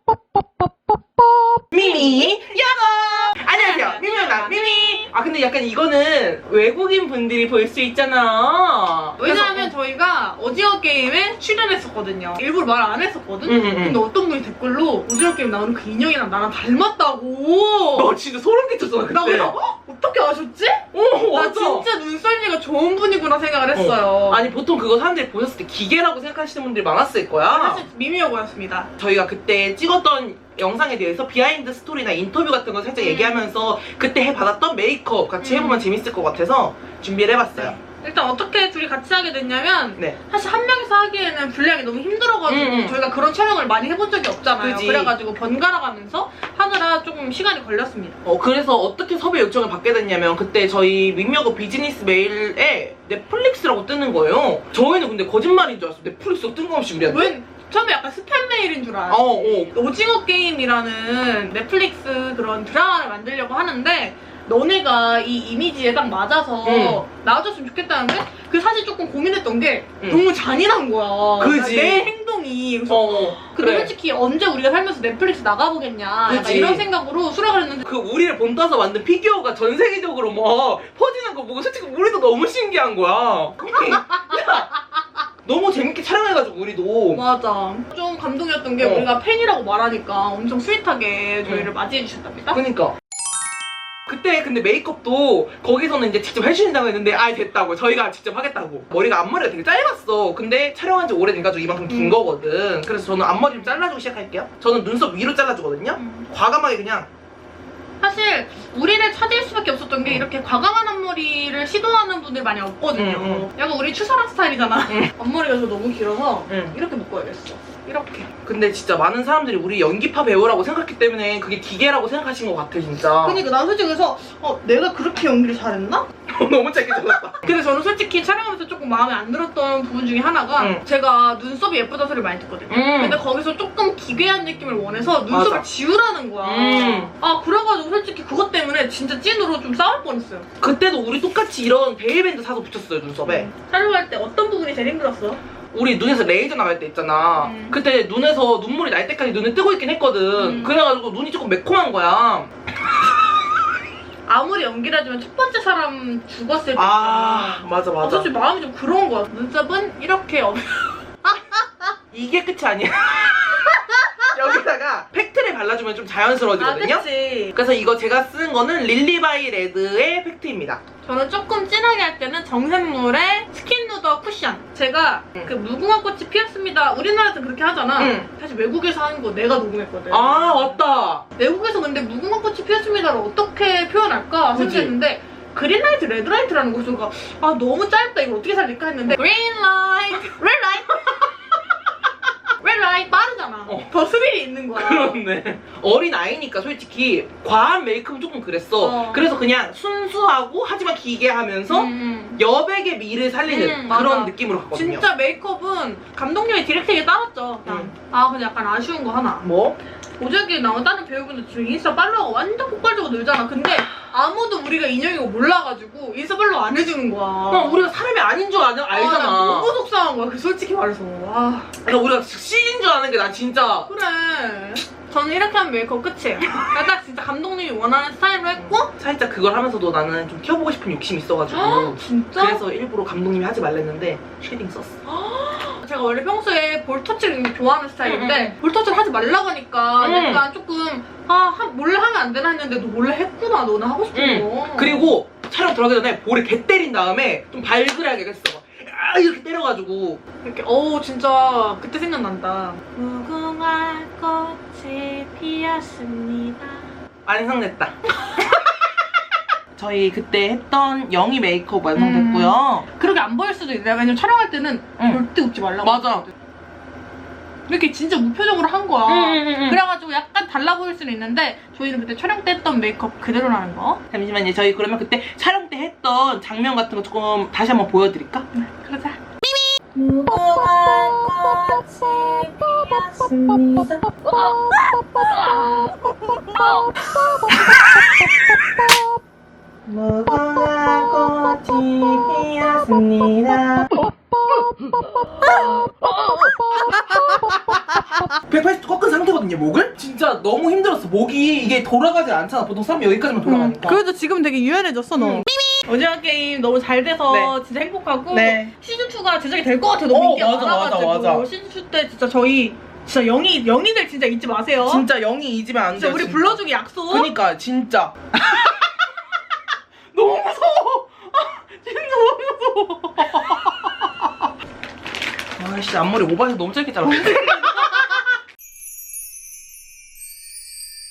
미미 여거 안녕하세요. 미미입니다 미미! 아 근데 약간 이거는 외국인 분들이 볼 수 있잖아 왜냐하면 저희가 오징어 게임에 출연했었거든요. 일부러 말 안 했었거든. 응, 응, 응. 근데 어떤 분이 댓글로 오징어 게임 나오는 그 인형이랑 나랑 닮았다고. 너 진짜 소름 끼쳤잖아 그때 나 그래서 어? 어떻게 아셨지? 어 나 맞아 진짜 눈썰미가 좋은 분이구나 생각을 했어요. 아니 보통 그거 사람들이 보셨을 때 기계라고 생각하시는 분들이 많았을 거야 사실 미미여고였습니다. 저희가 그때 찍었던 영상에 대해서 비하인드 스토리나 인터뷰 같은 거 살짝 음. 얘기하면서 그때 해받았던 메이크업 같이 음. 해보면 재밌을 것 같아서 준비를 해봤어요 일단 어떻게 둘이 같이 하게 됐냐면 네 사실 한 명이서 하기에는 분량이 너무 힘들어가지고 음, 음. 저희가 그런 촬영을 많이 해본 적이 없잖아요. 그지. 그래가지고 번갈아 가면서 하느라 조금 시간이 걸렸습니다. 어, 그래서 어떻게 섭외 요청을 받게 됐냐면 그때 저희 민미하고 비즈니스 메일에 넷플릭스라고 뜨는 거예요. 저희는 근데 거짓말인 줄 알았어. 넷플릭스가 뜬금없이 우리한테. 왜 처음에 약간 스팸 메일인 줄 알았어. 어, 어. 오징어 게임이라는 넷플릭스 그런 드라마를 만들려고 하는데 너네가 이 이미지에 딱 맞아서 응. 나와줬으면 좋겠다는데 그 사실 조금 고민했던 게 응. 너무 잔인한 거야. 그지. 내 행동이. 그래서 어, 근데 그래. 솔직히 언제 우리가 살면서 넷플릭스 나가보겠냐. 약간 그지. 이런 생각으로 수락을 했는데 그 우리를 본따서 만든 피규어가 전 세계적으로 막 퍼지는 거 보고 솔직히 우리도 너무 신기한 거야. 야, 너무 재밌게 촬영해가지고 우리도. 맞아. 좀 감동이었던 게 어. 우리가 팬이라고 말하니까 엄청 스윗하게 저희를 맞이해 주셨답니다. 그니까. 그때 근데 메이크업도 거기서는 이제 직접 해주신다고 했는데 아 됐다고 저희가 직접 하겠다고 머리가 앞머리가 되게 짧았어 근데 촬영한 지 오래돼가지고 이만큼 긴 음. 거거든 그래서 저는 앞머리 좀 잘라주고 시작할게요 저는 눈썹 위로 잘라주거든요 음. 과감하게 그냥 사실 우리를 찾을 수밖에 없었던 게 음. 이렇게 과감한 앞머리를 시도하는 분들 많이 없거든요. 음, 음. 약간 우리 추사랑 스타일이잖아. 음. 앞머리가 저 너무 길어서 응. 이렇게 묶어야겠어. 이렇게. 근데 진짜 많은 사람들이 우리 연기파 배우라고 생각했기 때문에 그게 기계라고 생각하신 것 같아 진짜 그러니까 난 솔직히 그래서 어, 내가 그렇게 연기를 잘했나? 너무 짧게 잘랐다 근데 저는 솔직히 촬영하면서 조금 마음에 안 들었던 부분 중에 하나가 응. 제가 눈썹이 예쁘다 소리를 많이 듣거든요. 음. 근데 거기서 조금 기괴한 느낌을 원해서 눈썹을 맞아. 지우라는 거야. 음. 아 그래가지고 솔직히 그것 때문에 진짜 찐으로 좀 싸울 뻔했어요. 그때도 우리 똑같이 이런 베일밴드 사서 붙였어요 눈썹에 촬영할 때 어떤 부분이 제일 힘들었어? 우리 눈에서 레이저 나갈 때 있잖아. 음. 그때 눈에서 눈물이 날 때까지 눈을 뜨고 있긴 했거든. 음. 그래가지고 눈이 조금 매콤한 거야. 아무리 연기를 하지만 첫 번째 사람 죽었을 때 아. 맞아, 아, 맞아. 솔직히 마음이 좀 그런 거야. 눈썹은 이렇게 없... 이게 끝이 아니야. 여기다가 팩트를 발라주면 좀 아, 자연스러워지거든요. 그치. 그래서 이거 제가 쓴 거는 릴리바이 레드의 팩트입니다. 저는 조금 진하게 할 때는 정샘물의 스킨 누더 쿠션. 제가 응. 그 무궁화 꽃이 피었습니다. 우리나라에서 그렇게 하잖아. 응. 사실 외국에서 하는 거 내가 녹음했거든. 아, 맞다. 외국에서 근데 무궁화 꽃이 피었습니다를 어떻게 표현할까. 생각했는데 그린라이트, 레드라이트라는 거 순간 아 너무 짧다 이걸 어떻게 살릴까 했는데 그린라이트, 레드라이트 레드라이트 빠르잖아 어. 더 스릴이 있는 거야 그렇네. 어린 아이니까 솔직히 과한 메이크업 조금 그랬어. 어. 그래서 그냥 순수하고 하지만 기게 하면서 음. 여백의 미를 살리는 음, 맞아. 그런 느낌으로 갔거든요. 진짜 메이크업은 감독님의 디렉팅에 따랐죠 그냥. 음. 아 근데 약간 아쉬운 거 하나 뭐? 오작에 나온 다른 배우분들 지금 인스타 팔로워가 완전 폭발적으로 늘잖아 근데 아무도 우리가 인형이고 몰라가지고 인스타 팔로우 안 해주는 거야 어, 우리가 사람이 아닌 줄 아냐, 아, 알잖아. 나 너무 속상한 거야. 그 솔직히 말해서. 아, 그러니까 우리가 C인 줄 아는 게나 진짜 그래. 저는 이렇게 하면 메이크업 끝이에요. 그냥 딱 진짜 감독님이 원하는 스타일로 했고. 살짝 그걸 하면서도 나는 좀 튀어보고 싶은 욕심이 있어가지고 아, 진짜? 그래서 일부러 감독님이 하지 말랬는데 쉐딩 썼어. 제가 원래 평소에 볼터치를 좋아하는 스타일인데 응, 볼터치를 하지 말라고 하니까 응. 약간 조금 아 한- 몰래 하면 안 되나 했는데 너 몰래 했구나 너는 하고 싶은 응. 거 그리고 촬영 들어가기 전에 볼에 개 때린 다음에 좀 발그레하게 했어. 아 이렇게 때려가지고 이렇게 어우 진짜 그때 생각난다 무궁화 꽃이 피었습니다 완성됐다. 저희 그때 했던 영희 메이크업 완성됐고요. 그렇게 안 보일 수도 있는데 왜냐면 촬영할 때는 응. 절대 웃지 말라고 맞아. 이렇게 진짜 무표정으로 한 거야 그래 그래가지고 약간 달라 보일 수는 있는데 저희는 그때 촬영 때 했던 메이크업 그대로라는 거 잠시만요. 저희 그러면 그때 촬영 때 했던 장면 같은 거 조금 다시 한번 보여드릴까? 그러자 무궁화 꽃이 피었습니다. 무궁화 꽃이 피었습니다 180도 꺾은 상태거든요 목을? 진짜 너무 힘들었어 목이 이게 돌아가지 않잖아 보통 사람이 여기까지만 돌아가니까 그래도 지금 되게 유연해졌어 너. 응. 오징어 게임 너무 잘 돼서 네. 진짜 행복하고 네. 시즌 2가 제작이 될 것 같아 너무 어, 인기가 맞아, 맞아, 많아가지고 맞아. 시즌 2 때 진짜 저희 진짜 영희 영희들 진짜 잊지 마세요. 진짜 영이 잊으면 안 진짜 돼요 우리 진짜. 불러주기 약속. 그니까 진짜 너무 무서워 아, 진짜 너무 무서워 아씨 앞머리 오버해서 너무 짧게 잘랐네